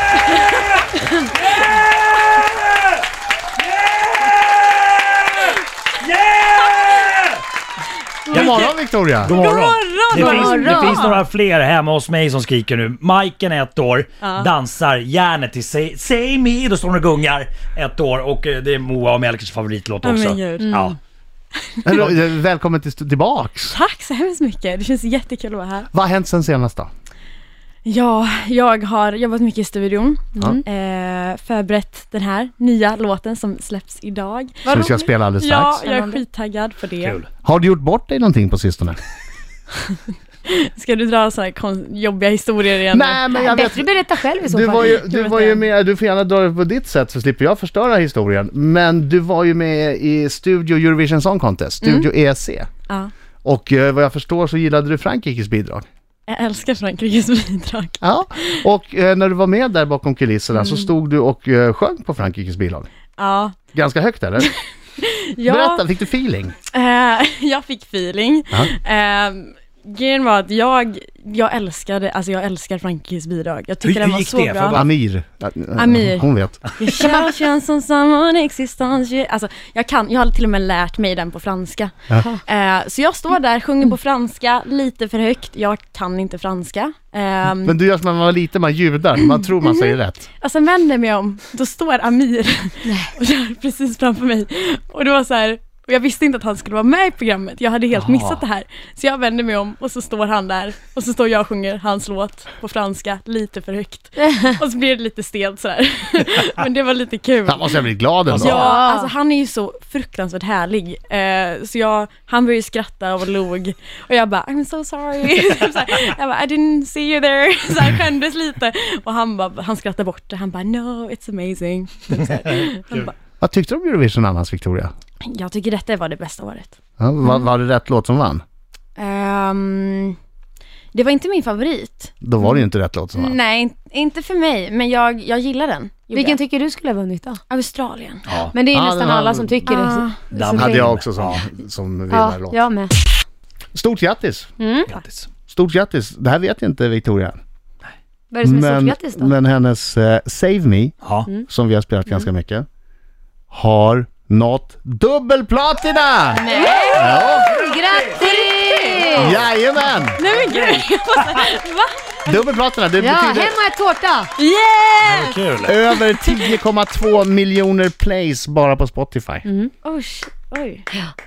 God morgon Victoria! God morgon! morgon, det, god finns, morgon. det finns några fler hemma hos mig som skriker nu. Majken är ett år, dansar järnet till Say, Say Me, då står hon och gungar ett år och eh, det är Moa och Melkers favoritlåt Ja, men också. gud. Mm. Ja. Eller, eh, Välkommen till, tillbaks! Tack så hemskt mycket, det känns jättekul att vara här. Vad har hänt sen senast då? Ja, jag har jobbat mycket i studion. Eh, förberett den här nya låten som släpps idag. Som vi ska spela alldeles Ja, strax. jag är Spännande. skittaggad på det. Kul. Har du gjort bort dig någonting på sistone? Ska du dra sådana här kon- jobbiga historier igen? Nej men jag vet... Bättre berätta själv i så Du fall. var, ju, du vet var ju jag. med, du får gärna dra det på ditt sätt så slipper jag förstöra historien. Men du var ju med i Studio Eurovision Song Contest, Studio ESC. Ja. Och eh, vad jag förstår så gillade du Frankrikes bidrag. Jag älskar Frankrikes bidrag. Ja, och eh, när du var med där bakom kulisserna så stod du och eh, sjöng på Frankrikes bidrag. Ja. Ganska högt eller? ja. Berätta, fick du feeling? Eh, jag fick feeling. Ja. Eh, grejen var att jag, jag älskade, alltså jag älskar Frankrikes bidrag. Jag tycker Hur- den hur var gick så det? Får jag bra. bara- Amir. Amir. Hon vet. Det känns, känns som someone existence. Alltså jag kan, jag har till och med lärt mig den på franska. Eh, så jag står där, sjunger på franska, lite för högt. Jag kan inte franska. Eh, Mm. Men du gör som när man var liten, man ljudar, man tror man säger Mm-hmm. rätt. Och sen vänder jag mig om, då står Amir och gör precis framför mig. Och det var så här, och jag visste inte att han skulle vara med i programmet, jag hade helt missat det här. Så jag vänder mig om och så står han där och så står jag och sjunger hans låt på franska lite för högt. Och så blir det lite stelt sådär. Men det var lite kul. Han måste ha blivit glad ändå. Ja, alltså han är ju så fruktansvärt härlig. Eh, så jag, han började ju skratta och log. Och jag bara, I'm so sorry. Typ så här, jag bara, I didn't see you there. Så han skämdes lite. Och han, bara, han skrattade bort det. Han bara, no, it's amazing. Typ så här. Han bara, Vad tyckte du om Eurovision annars, Victoria? jag tycker detta var det bästa året. Ja, var, Mm. var det rätt låt som vann? Ehm, det var inte min favorit. Då var det Mm. ju inte rätt låt som vann. Nej, in- inte för mig. Men jag, jag gillar den. Gjorde Vilken jag. tycker du skulle ha vunnit då? Australien. Ja. Men det är ju Ja, nästan den har- alla som tycker det. Ah. Så- Den så Hade det- jag också som, som Ja, Mm. vinnarlåt. jag med. Stort grattis! Grattis. Stort grattis! Det här vet inte Victoria. Vad är det som är stort Men, grattis då? Mm. men hennes eh, Save Me, Ja. Mm. som vi har spelat ganska mycket, har nått dubbelplatina! Nej! Ja, Grattis! jajamän! Nej men gud! Dubbelplatina, det Ja, betyder hemma är tårta! Yeah! Kul. över 10,2 miljoner plays bara på Spotify. Mm. Usch, oj.